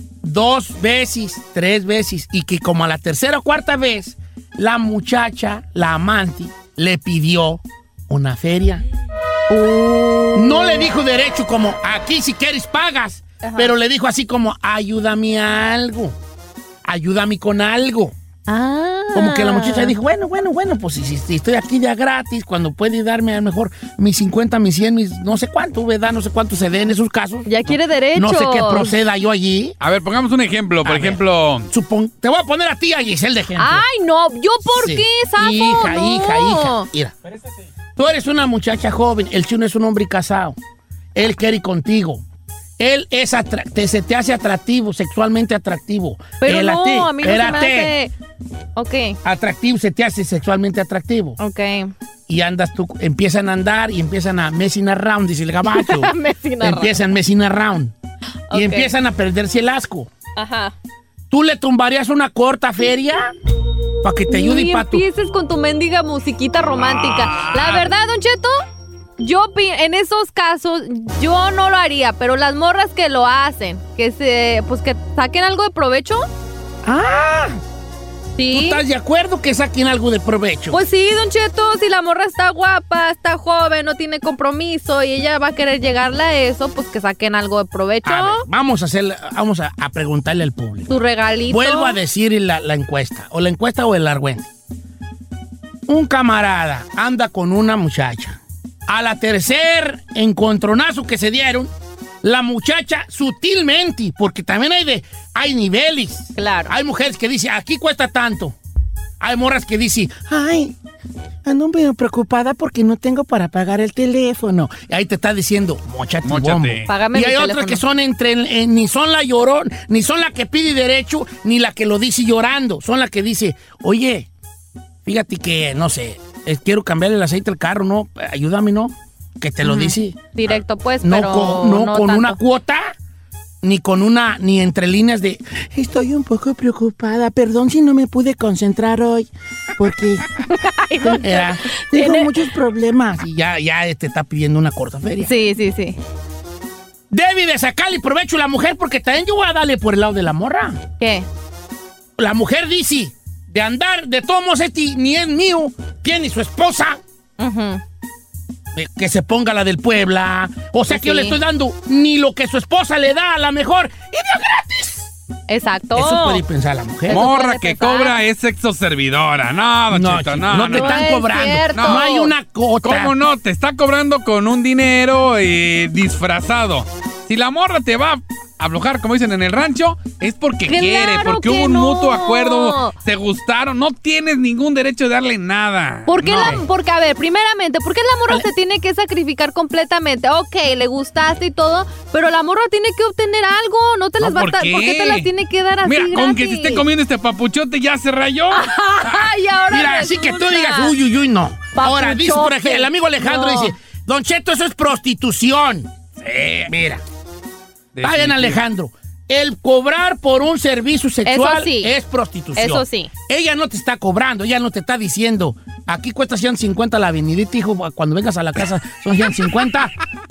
dos veces, tres veces, y que como a la tercera o cuarta vez, la muchacha, la amante, le pidió una feria. No le dijo derecho como, aquí si quieres pagas, pero le dijo así como, ayúdame a algo, ayúdame con algo. Ah. Como que la muchacha dijo, bueno, bueno, bueno, pues si, si- si estoy aquí ya gratis, cuando puede darme a lo mejor mis 50, mis 100, mis no sé cuánto, ¿verdad? No sé cuánto se dé en esos casos. Ya quiere derechos. No sé qué proceda yo allí. A ver, pongamos un ejemplo. Por ejemplo. Te voy a poner a ti, a Giselle, de ejemplo. Ay, no. ¿Yo por Sí. qué, Safo? Hija, No. hija, hija. Mira. Tú eres una muchacha joven, el chino es un hombre casado. Él quiere ir contigo. Él es atra- te, se te hace atractivo, sexualmente atractivo. Pero Él no, ti, a mí no se me espérate. hace... Ok, Atractivo, se te hace sexualmente atractivo. ok. Y andas tú, empiezan a andar y empiezan a messing around, dice el gabacho. Messing around. Empiezan messing around. Ok. Y empiezan a perderse el asco. Ajá. ¿Tú le tumbarías una corta feria? Para que te ayude Ni y para tu Ah. empieces con tu mendiga musiquita romántica. La verdad, Don Cheto, yo pi- en esos casos yo no lo haría, pero las morras que lo hacen, que se pues que saquen algo de provecho. Ah. ¿Tú Sí. estás de acuerdo que saquen algo de provecho? Pues sí, Don Cheto, si la morra está guapa, está joven, no tiene compromiso y ella va a querer llegarle a eso, pues que saquen algo de provecho. A ver, vamos a hacer, vamos a, a preguntarle al público. Tu regalito. Vuelvo a decir la, la encuesta, o la encuesta o el argüente. Un camarada anda con una muchacha. A la tercer encontronazo que se dieron, la muchacha sutilmente, porque también hay de, hay niveles. Claro. Hay mujeres que dicen, aquí cuesta tanto. Hay morras que dicen, ay, ando medio preocupada porque no tengo para pagar el teléfono. Y ahí te está diciendo, mochate, Móchate. Págame y mi hay otras teléfono. que son entre, eh, ni son la llorón, ni son la que pide derecho, ni la que lo dice llorando. Son la que dice, oye, fíjate que, no sé, eh, quiero cambiar el aceite al carro, ¿no? Ayúdame, ¿no? Que te lo Ujú. dice. Directo, pues, No pero con, no con tanto. una cuota, ni con una, ni entre líneas de, estoy un poco preocupada, perdón si no me pude concentrar hoy, porque era, tengo muchos problemas. Y ya, ya te está pidiendo una corta feria. Sí, sí, sí. Debe de sacarle provecho a la mujer porque también yo voy a darle por el lado de la morra. ¿Qué? La mujer dice, de andar, de todos modos, este ni es mío, tiene su esposa, Ujú. eh, que se ponga la del Puebla. O sea que yo Pues Sí. le estoy dando ni lo que su esposa le da a la mejor. ¡Y Dios gratis! Exacto. Eso puede pensar la mujer. ¿Eh? Morra que cobra es sexo servidora. No, don No, Cheto, chico, no. no te están es cobrando. cierto. No hay una cota. ¿Cómo no? Te está cobrando con un dinero eh, disfrazado. Si la morra te va a aflojar, como dicen en el rancho, es porque Claro quiere, porque que hubo un no. mutuo acuerdo, se gustaron, no tienes ningún derecho de darle nada. ¿Por qué No. la, porque, a ver, primeramente, ¿por qué la morra se tiene que sacrificar completamente? Ok, le gustaste y todo, pero la morra tiene que obtener algo, no te No, las va a ¿por estar- ¿Por qué? qué te las tiene que dar así Mira, con que se gratis? esté comiendo este papuchote ya se rayó. Ay, ahora Mira, así que tú resulta. digas, uy, uy, uy, no. Ahora, dice por Papuchote. ejemplo, el amigo Alejandro No. dice, Don Cheto, eso es prostitución. Mira. Está bien, Alejandro. El cobrar por un servicio sexual Eso sí. es prostitución. Eso sí. Ella no te está cobrando, ella no te está diciendo, aquí cuesta 150 la avenidita, hijo, cuando vengas a la casa son 150.